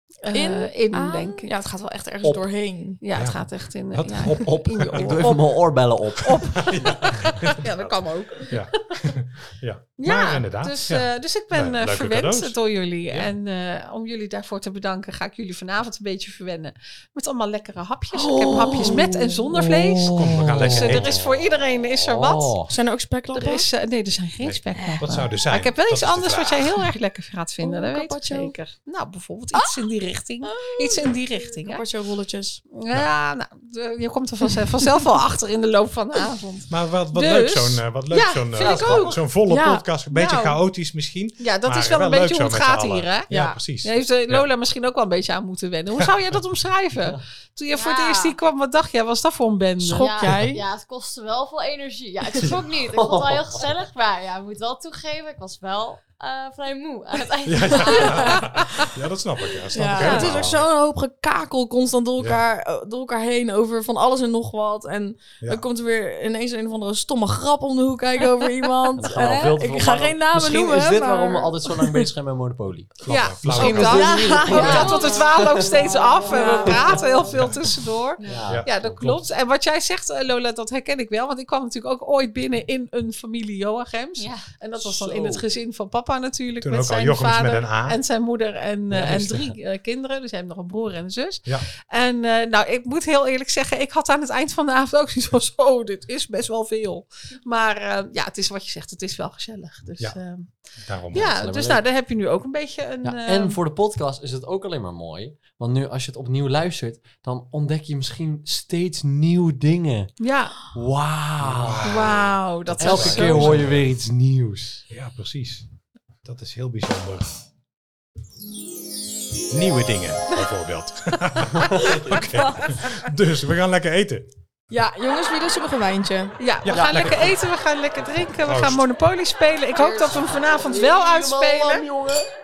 Eh, In, in aan- denk ik. Ah, Ja, Ja, het gaat wel echt ergens Op. doorheen. het Ja. gaat echt in. eh, Wat? ja, Op, op. in je Ik oor. doe Op. even mijn oorbellen op. Ja, dat kan ook. Ja. ja. Ja, maar inderdaad. Dus, ja. eh, dus ik ben Nou, eh, leuke verwend cadeaus. door jullie. En eh, om jullie daarvoor te bedanken, ga ik jullie vanavond een beetje verwennen. Met allemaal lekkere hapjes. Ik Oh. heb hapjes met en zonder vlees. Kom, we gaan Dus lekker eh, er eten. is voor iedereen is er wat. Oh. Zijn er ook Er speklappen? is, eh, nee, er zijn geen Nee. spekhappen. Wat zou er zijn? Maar ik heb wel Dat iets is de anders wat vraag. jij heel erg lekker gaat vinden. Oh, dat weet ik carpaccio. zeker. Nou, bijvoorbeeld iets in die richting. Iets in die richting, hè? Carpaccio rolletjes. Ja, nou, de- je komt er vanzelf, vanzelf wel achter in de loop van de avond. Maar wat, wat Dus- leuk zo'n eh, wat leuk Ja, zo'n, eh, vind ik ook. zo'n volle Ja, podcast. Een beetje nou. chaotisch misschien. Ja, dat maar is wel, een leuk beetje zo hoe het met gaat z'n allen. hier, hè? Ja, Ja. precies. Daar heeft eh, Lola misschien ook wel een beetje aan moeten wennen. Hoe zou jij dat omschrijven? Toen je voor het Ja. eerst hier kwam, wat dacht jij? Was dat voor een bende? Schok ja, jij? Ja, het kostte wel veel energie. Ja, ik schrok niet. Ik vond het wel heel gezellig. Maar ja, ik moet wel toegeven, ik was wel eh, vrij moe aan het eind. Ja, ja. Ja, dat snap ik. Ja, dat snap ik Ja, het helemaal. is ook zo'n hoop gekakel constant door elkaar, eh, door elkaar heen over van alles en nog wat. En Ja. dan komt er weer ineens een of andere stomme grap om de hoek kijken over iemand. Er gaan al Hè? veel te veel Ik ga mannen- geen namen Misschien noemen. is dit maar- waarom we altijd zo lang bezig zijn met Monopoly. Flauwe- Ja, flauwe misschien grap. dat- Ja. Ook dat, want het dwalen ook steeds af en we Ja. praten heel veel tussendoor. Ja. Ja, dat klopt. En wat jij zegt, eh, Lola, dat herken ik wel. Want ik kwam natuurlijk ook ooit binnen in een familie Joachims. Ja. En dat was dan Zo. in het gezin van papa natuurlijk. Toen met ook al zijn Jochems vader met een A. en zijn moeder en, eh, Ja, en rustig. drie eh, kinderen. Dus hij heeft nog een broer en een zus. Ja. En eh, nou, ik moet heel eerlijk zeggen, ik had aan het eind van de avond ook zoiets van... Zo, dit is best wel veel. Maar eh, ja, het is wat je zegt, het is wel gezellig. Dus Ja. ja, Daarom. is ja alleen maar dus leuk. nou, daar heb je nu ook een beetje een... Ja, eh, en voor de podcast is het ook alleen maar mooi. Want nu, als je het opnieuw luistert, dan ontdek je misschien steeds nieuwe dingen. ja, Ah. Wauw. wauw. Dat is Elke zo- keer hoor je weer iets nieuws. Ja, precies. Dat is heel bijzonder. Nieuwe dingen, bijvoorbeeld. Oké. Dus we gaan lekker eten. Ja, jongens, wie lust er nog een wijntje? Ja, we Ja, lekker. gaan lekker eten, we gaan lekker drinken, we Proost. gaan Monopoly spelen. Ik hoop dat we hem vanavond wel uitspelen. En